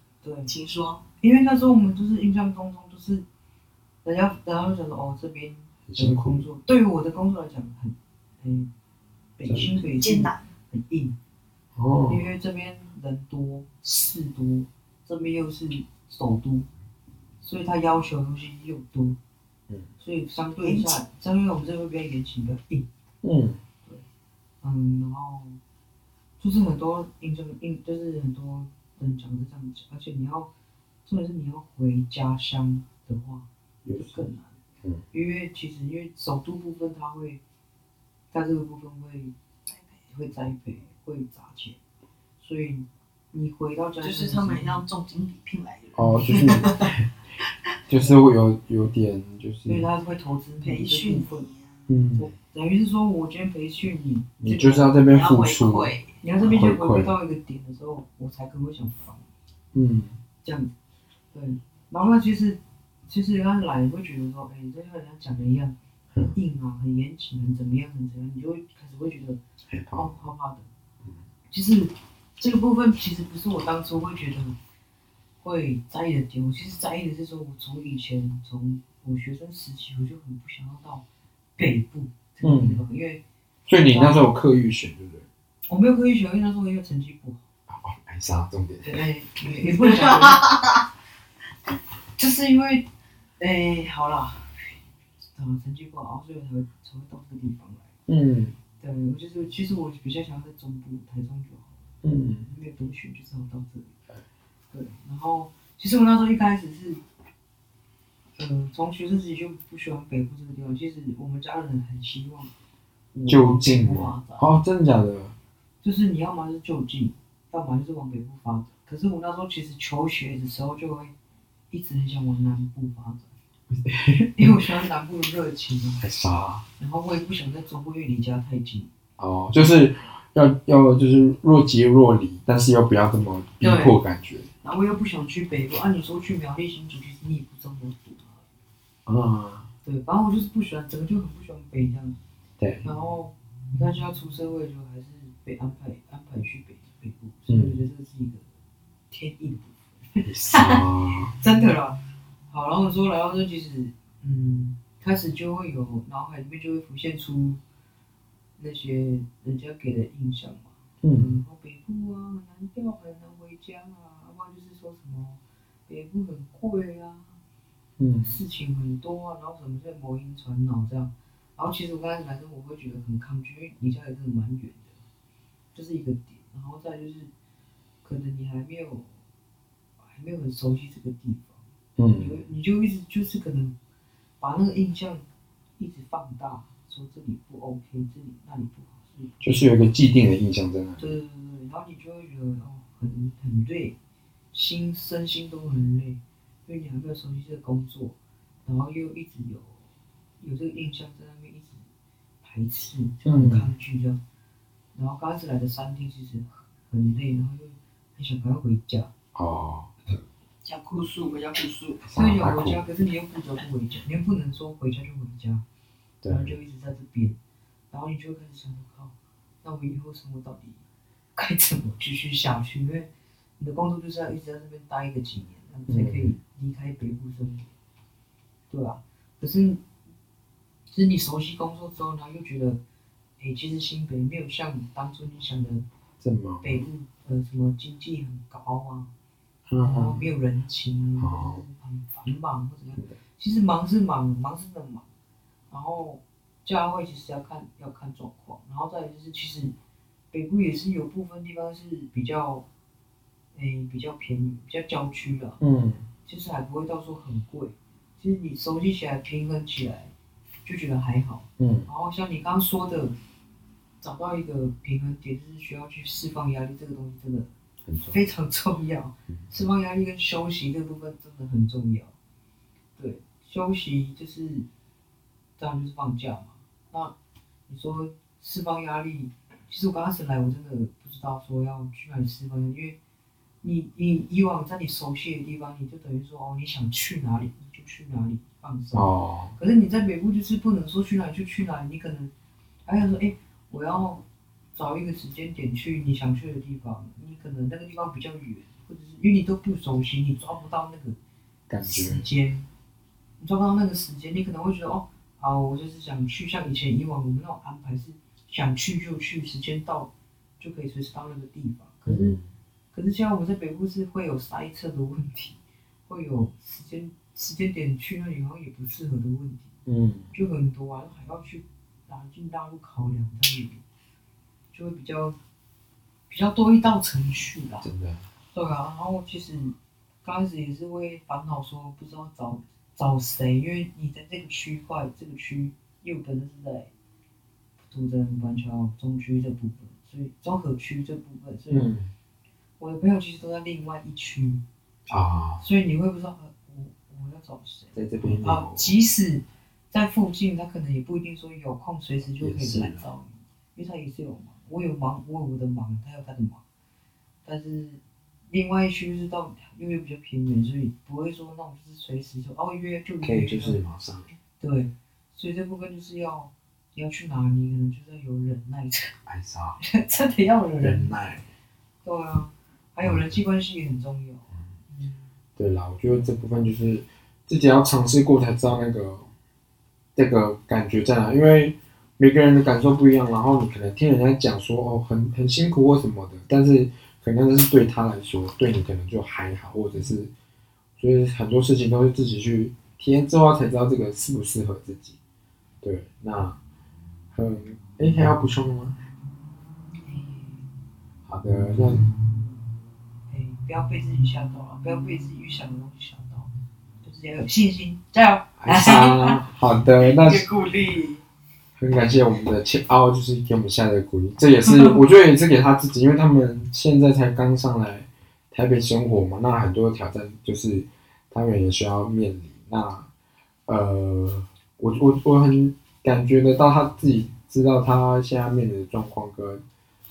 对，请说，因为那时候我们就是印象当中就是，人家然后就想说哦这边很的辛苦工，作，对于我的工作来讲很很北就是京北艰京难，很硬。哦，因为这边人多事多，这边又是首都，所以他要求的东西又多，嗯，所以相对下，相对我们这边比较严谨比较硬，嗯嗯，然后就是很多硬就硬，就是很多人讲是这样讲，而且你要，重点是你要回家乡的话，有就更难，嗯，因为其实因为首都部分它会，在这个部分会会栽培会砸钱，所以你回到家就是他们要重金礼聘来的人，哦，就是 就是会有有点就因为是，他会投资培训部分，你啊，嗯，等于是说我今天培训你，你就是要这边你要付回出，馈，你要这边先回回馈归到一个点的时候，我才可能会想烦。嗯，这样子。对，然后其实其实刚来你会觉得说，哎、这就像人家讲的一样，嗯很硬啊，很严谨，很怎么样，很怎么样，你就会开始会觉得害怕哦，怕怕的。其实这个部分其实不是我当初会觉得会在意的点，我其实在意的是说，我从以前从我学生时期，我就很不想要到北部这个地嗯方，因为所以你那时候有刻意选，对不对？我没有科技学，因为那时候我因为成绩不好。哦，艾莎，重点，对，也也不能讲，就是因为，哎、好啦，嗯，成绩不好，所以我才会才会到这个地方来。嗯对，我就是其实我比较想要在中部，台中就好，嗯没有多选，就只好到这里。对，然后其实我那时候一开始是，嗯，从学生时期就不喜欢北部这个地方。其实我们家人很希望我就近往吗北部发展哦，真的假的？就是你要么是就近，要么就是往北部发展。可是我那时候其实求学的时候就会一直很想往南部发展，因为我喜欢南部的热情啊。艾莎，然后我也不想在中部，因为离家太近。哦，就是要要就是若即若离，但是又不要这么逼迫感觉，然后我又不想去北部，按、理说去苗栗新竹，其实你也不这么堵啊。嗯，对，反正我就是不喜欢，整个就很不喜欢北这样。对，然后你看现在出社会就还是被安排安排去北北部，所以我觉得这是一个天意的部分。艾莎，真的啦。好，然后说，然后就其实，嗯，开始就会有脑海里面就会浮现出那些人家给的印象嘛， 嗯嗯，哦，北部啊，很难钓，很难回家啊，要不然就是说什么北部很贵啊，嗯事情很多啊，然后什么在谋阴传脑这样。然后其实我刚开始来说，我会觉得很抗拒，因为离家里真的蛮远的，这、是一个点。然后再就是，可能你还没有还没有很熟悉这个地方。你嗯会你就一直就是可能把那个印象一直放大，说这里不 OK，这里那里不好，所以就是有一个既定的印象在那里，对对对对，然后你就会觉得哦很很累，心身心都很累，因为你还没有熟悉这个工作，然后又一直有有这个印象在那边一直排斥，就很抗拒这样。然后刚开始来的三天其实很累，然后又很想赶快回家，哦，讲哭诉，我叫哭诉，艾莎所以想她哭回家，可是你又不得不回家，你又不能说回家就回家。对然，后就一直在这边，然后你就会开始想，靠，那我以后生活到底该怎么继续下去？因为你的工作就是要一直在这边待一个几年，然后才可以离开北部生活，对吧、可是，其实你熟悉工作之后，然后又觉得，哎、其实新北没有像你当初你想的这么，北部呃什么经济很高啊，然后嗯没有人情啊，或者是很繁忙或者怎样。其实忙是忙，忙是真的忙。然后价位其实要看要看状况，然后再来就是其实北部也是有部分地方是比较，诶、比较便宜，比较郊区啦，嗯其实还不会到说很贵。其实你熟悉起来，平衡起来，就觉得还好。嗯然后像你刚刚说的，找到一个平衡点，就是需要去释放压力，这个东西真的很重，非常重要嗯，释放压力跟休息这部分真的很重要。对，休息就是当然就是放假嘛。那你说释放压力，其实我刚开始来我真的不知道说要去哪里释放压力，因为你你以往在你熟悉的地方，你就等于说哦你想去哪里你就去哪里放松。哦，可是你在北部就是不能说去哪里就去哪里，你可能还想说，哎、我要找一个时间点去你想去的地方，你可能那个地方比较远，或者是因为你都不熟悉，你抓不到那感个时觉，间，你抓不到那个时间，你可能会觉得哦，好，我就是想去，像以前以往我们那种安排是想去就去，时间到就可以随时到那个地方。可是嗯可是现在我们在北部是会有塞车的问题，会有时间时间点去那里好像也不适合的问题。嗯就很多啊，还要去拿进大陆考量在里面，就会比较比较多一道程序啦。真的，对啊，然后其实刚开始也是会烦恼说不知道找找谁，因为你的这个区块、这个区，因为我本身是在土城、板桥、中区这部分，所以综合区这部分，所以嗯我的朋友其实都在另外一区，啊，所以你会不知道呃我我要找谁。在这边啊有，即使在附近，他可能也不一定说有空随时就可也以是来啊找你，因为他也是有忙，我有忙，我有我的忙，他有他的忙。但是另外一区是到因为比较偏远，所以不会说那种就是随时就哦约就约可以就是马上对，所以这部分就是要你要去哪里，可能就是要有忍耐，爱上真的 要有忍忍耐。耐。对啊，还有人际关系也很重要。嗯，对啦，我觉得这部分就是自己要尝试过才知道那个那个感觉在哪，因为每个人的感受不一样，然后你可能听人家讲说哦很很辛苦或什么的，但是可能那是对他来说，对你可能就还好，或者是所以很多事情都是自己去体验之后才知道这个适不适合自己。对，那嗯，哎，还要补充的吗？哎好的，那哎，不要被自己吓到啊了，不要被自己预想的东西吓到，就是要有信心，加油！艾莎，好的，那给鼓励，很感谢我们的切凹，就是给我们下的鼓励，这也是我觉得也是给他自己，因为他们现在才刚上来台北生活嘛，那很多挑战就是他们也需要面临。那呃，我我我很感觉得到他自己知道他现在面临的状况跟